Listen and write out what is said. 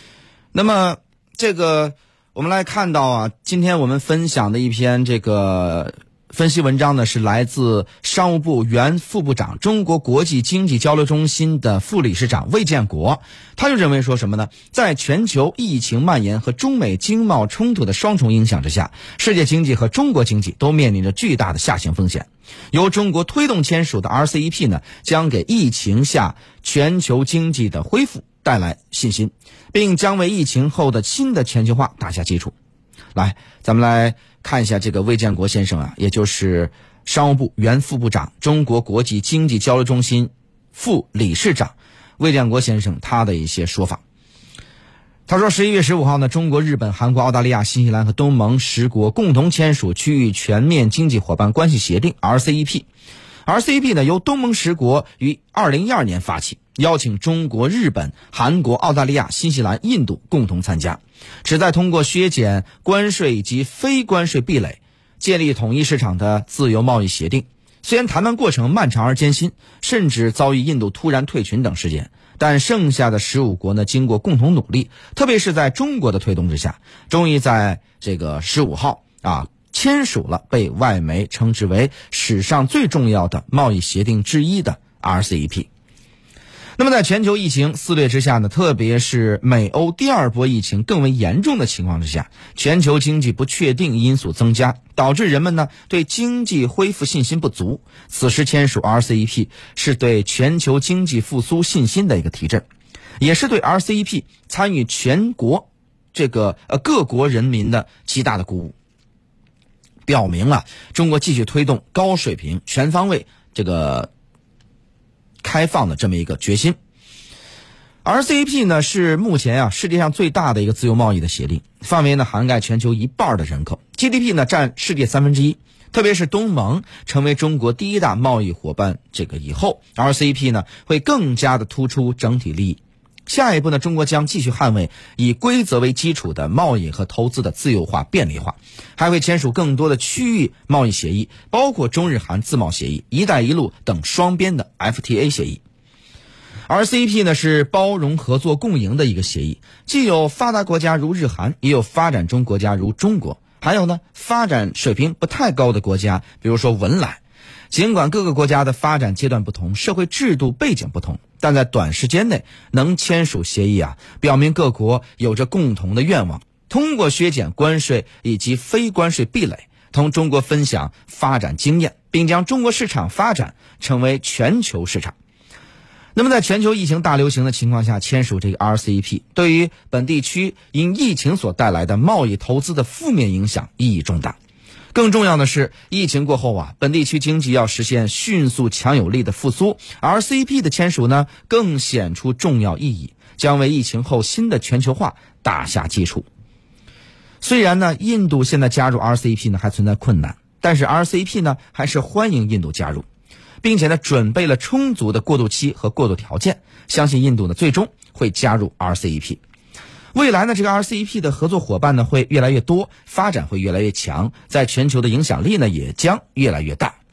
那么这个我们来看到啊，今天我们分享的一篇这个。分析文章呢是来自商务部原副部长、中国国际经济交流中心的副理事长魏建国，他就认为说什么呢？在全球疫情蔓延和中美经贸冲突的双重影响之下，世界经济和中国经济都面临着巨大的下行风险。由中国推动签署的 RCEP 呢，将给疫情下全球经济的恢复带来信心，并将为疫情后的新的全球化打下基础。来，咱们来。看一下这个魏建国先生啊，也就是商务部原副部长、中国国际经济交流中心副理事长魏建国先生他的一些说法。他说，十一月十五号呢，中国、日本、韩国、澳大利亚、新西兰和东盟十国共同签署区域全面经济伙伴关系协定 （RCEP）。RCEP 呢，由东盟十国于二零一二年发起。邀请中国、日本、韩国、澳大利亚、新西兰、印度共同参加，旨在通过削减关税以及非关税壁垒，建立统一市场的自由贸易协定。虽然谈判过程漫长而艰辛，甚至遭遇印度突然退群等事件，但剩下的十五国呢，经过共同努力，特别是在中国的推动之下，终于在这个十五号啊签署了被外媒称之为史上最重要的贸易协定之一的 RCEP。那么，在全球疫情肆虐之下呢，特别是美欧第二波疫情更为严重的情况之下，全球经济不确定因素增加，导致人们呢对经济恢复信心不足。此时签署 RCEP 是对全球经济复苏信心的一个提振，也是对 RCEP 参与全国这个呃各国人民的极大的鼓舞，表明了中国继续推动高水平、全方位这个。开放的这么一个决心。RCEP 呢是目前啊世界上最大的一个自由贸易的协定，范围呢涵盖全球一半的人口，GDP 呢占世界三分之一。特别是东盟成为中国第一大贸易伙伴，这个以后 RCEP 呢会更加的突出整体利益。下一步呢，中国将继续捍卫以规则为基础的贸易和投资的自由化便利化，还会签署更多的区域贸易协议，包括中日韩自贸协议、一带一路等双边的 FTA 协议。RCEP 呢是包容合作共赢的一个协议，既有发达国家如日韩，也有发展中国家如中国，还有呢发展水平不太高的国家，比如说文莱。尽管各个国家的发展阶段不同，社会制度背景不同，但在短时间内能签署协议啊，表明各国有着共同的愿望，通过削减关税以及非关税壁垒，同中国分享发展经验，并将中国市场发展成为全球市场。那么，在全球疫情大流行的情况下签署这个 RCEP，对于本地区因疫情所带来的贸易投资的负面影响意义重大。更重要的是，疫情过后啊，本地区经济要实现迅速强有力的复苏，RCEP 的签署呢，更显出重要意义，将为疫情后新的全球化打下基础。虽然呢，印度现在加入 RCEP 呢还存在困难，但是 RCEP 呢还是欢迎印度加入，并且呢准备了充足的过渡期和过渡条件，相信印度呢最终会加入 RCEP。未来呢，这个 RCEP 的合作伙伴呢会越来越多，发展会越来越强，在全球的影响力呢也将越来越大。